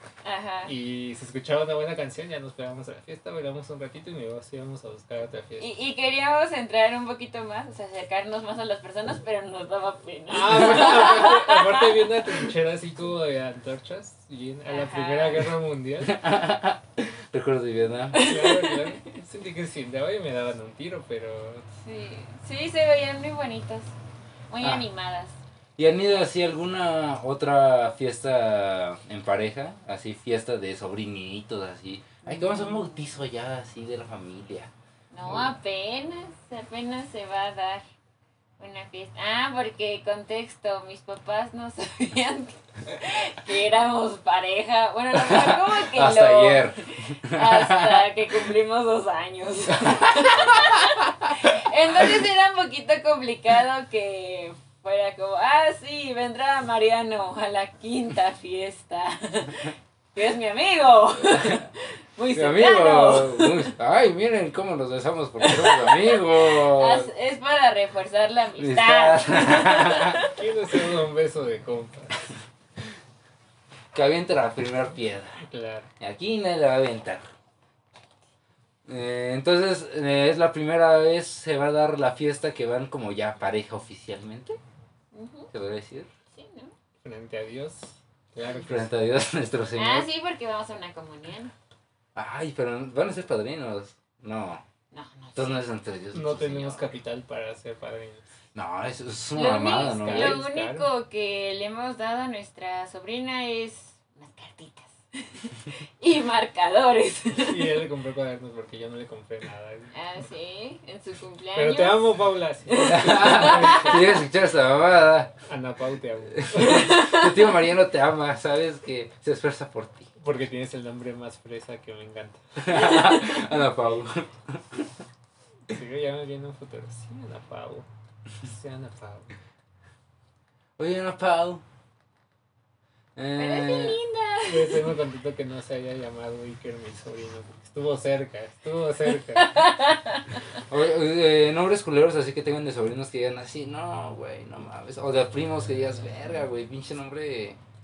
Ajá. y se escuchaba una buena canción, ya nos pegamos a la fiesta, bailamos un ratito y luego sí íbamos a buscar otra fiesta. Y, y queríamos entrar un poquito más, o sea, acercarnos más a las personas, pero nos daba pena. Ah, bueno, aparte, aparte había una trinchera así como de antorchas y en- a la Ajá. Primera Guerra Mundial. Recuerdo de Vietnam. Claro, claro. Sentí que se andaba y me daban un tiro, pero Sí, sí, se veían muy bonitas, muy Ah. animadas. ¿Y han ido así a alguna otra fiesta en pareja? Así fiesta de sobrinitos, así. Ay, que vamos a un bautizo ya, así, de la familia. No, Muy. apenas, apenas se va a dar una fiesta. Ah, porque contexto, mis papás no sabían que, que éramos pareja. Bueno, no, pero como que Hasta lo- ayer. Hasta que cumplimos dos años. Entonces era un poquito complicado que fuera como, ah, sí, vendrá Mariano a la quinta fiesta. Que es mi amigo. Muy Mi cercano. amigo. uy, Ay, miren cómo nos besamos porque somos amigos. As- Es para reforzar la amistad. Amistad. quiero hacer un beso de compa. que avienta la primera piedra. Claro. Aquí nadie la va a aventar. Eh, entonces, eh, es la primera vez se va a dar la fiesta que van como ya pareja oficialmente, Ujú, se podría decir. sí, ¿no? Frente a Dios. Claro que sí. Frente a Dios nuestro Ah, Señor. sí, porque vamos a una comunión. Ay, pero van a ser padrinos. No, No, no. entonces no sé. es entre Dios. No nuestro tenemos Señor. capital para ser padrinos. No, es, es Lo una mamada, ¿no? único- güey? lo Claro. único que le hemos dado a nuestra sobrina es unas cartitas y marcadores. Y él le compró cuadernos porque yo no le compré nada. Ah, sí, en su cumpleaños. Pero te amo, Paula. sí. Si llegas a escuchar esta mamada, Ana Pau te amo. tu tío Mariano te ama, sabes que se esfuerza por ti. Porque tienes el nombre más fresa que me encanta. Ana Pau. Sigo ya me viendo un futuro. Sí, Ana Pau. Sí, Ana Pau. Oye, Ana Pau. Pero es bien Eh, linda. Yo estoy muy contento que no se haya llamado Iker mi sobrino. Porque estuvo cerca, estuvo cerca. Oye, oye, eh, nombres culeros así que tengan de sobrinos que digan así, no, güey, no mames. O de primos que digas, verga, güey, pinche nombre